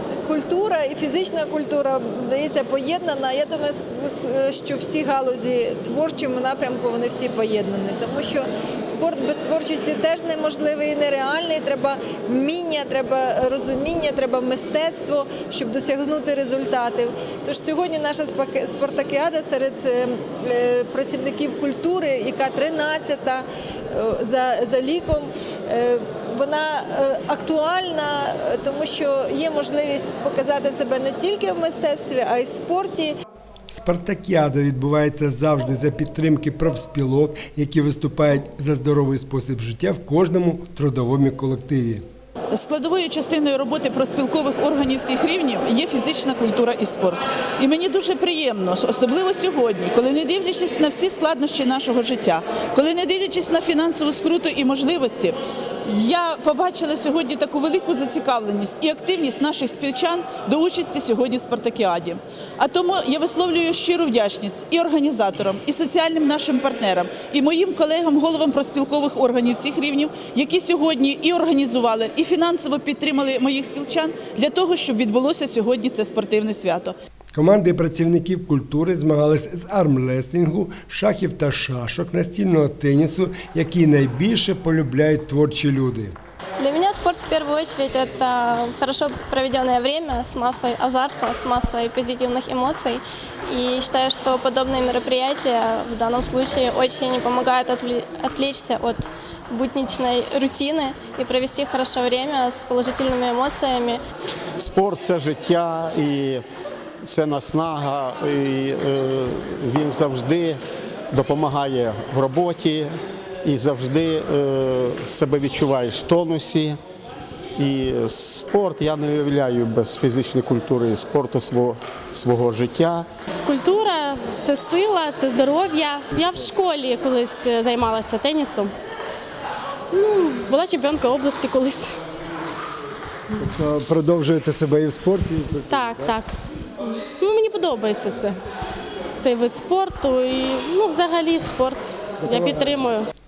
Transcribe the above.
І фізична культура здається поєднана. Я думаю, що всі галузі творчому напрямку вони всі поєднані, тому що спорт без творчості теж неможливий і нереальний. Треба вміння, треба розуміння, треба мистецтво, щоб досягнути результатів. Тож сьогодні наша спартакіада серед е, е, працівників культури, яка 13-та е, за, за ліком. Е, вона е, актуальна, тому що є можливість показати себе не тільки в мистецтві, а й в спорті. Спартакіада відбувається завжди за підтримки профспілок, які виступають за здоровий спосіб життя в кожному трудовому колективі. Складовою частиною роботи проспілкових органів всіх рівнів є фізична культура і спорт. І мені дуже приємно, особливо сьогодні, коли не дивлячись на всі складнощі нашого життя, коли не дивлячись на фінансову скруту і можливості, я побачила сьогодні таку велику зацікавленість і активність наших співчан до участі сьогодні в Спартакіаді. А тому я висловлюю щиру вдячність і організаторам, і соціальним нашим партнерам, і моїм колегам, головам проспілкових органів всіх рівнів, які сьогодні і організували, і фінансово підтримали моїх спілчан для того, щоб відбулося сьогодні це спортивне свято. Команди працівників культури змагались з армлестлінгу, шахів та шашок, настільного тенісу, які найбільше полюбляють творчі люди. Для мене спорт в першу чергу це хорошо проведенное время с массой азарта, с массой позитивных эмоций. И считаю, что подобные мероприятия в даному случае очень помогают отвлечься от будничной рутини і провести хорошо время с положительными эмоциями. Спорт – це життя і це наснага, і е, він завжди допомагає в роботі і завжди е, себе відчуваєш в тонусі. І спорт я не уявляю без фізичної культури і спорту свого, свого життя. Культура це сила, це здоров'я. Я в школі колись е, займалася тенісом. Ну, була чемпіонкою області колись. То продовжуєте себе і в спорті. Так, так. Ну, мені подобається це. Цей вид спорту і ну, взагалі спорт. Я підтримую.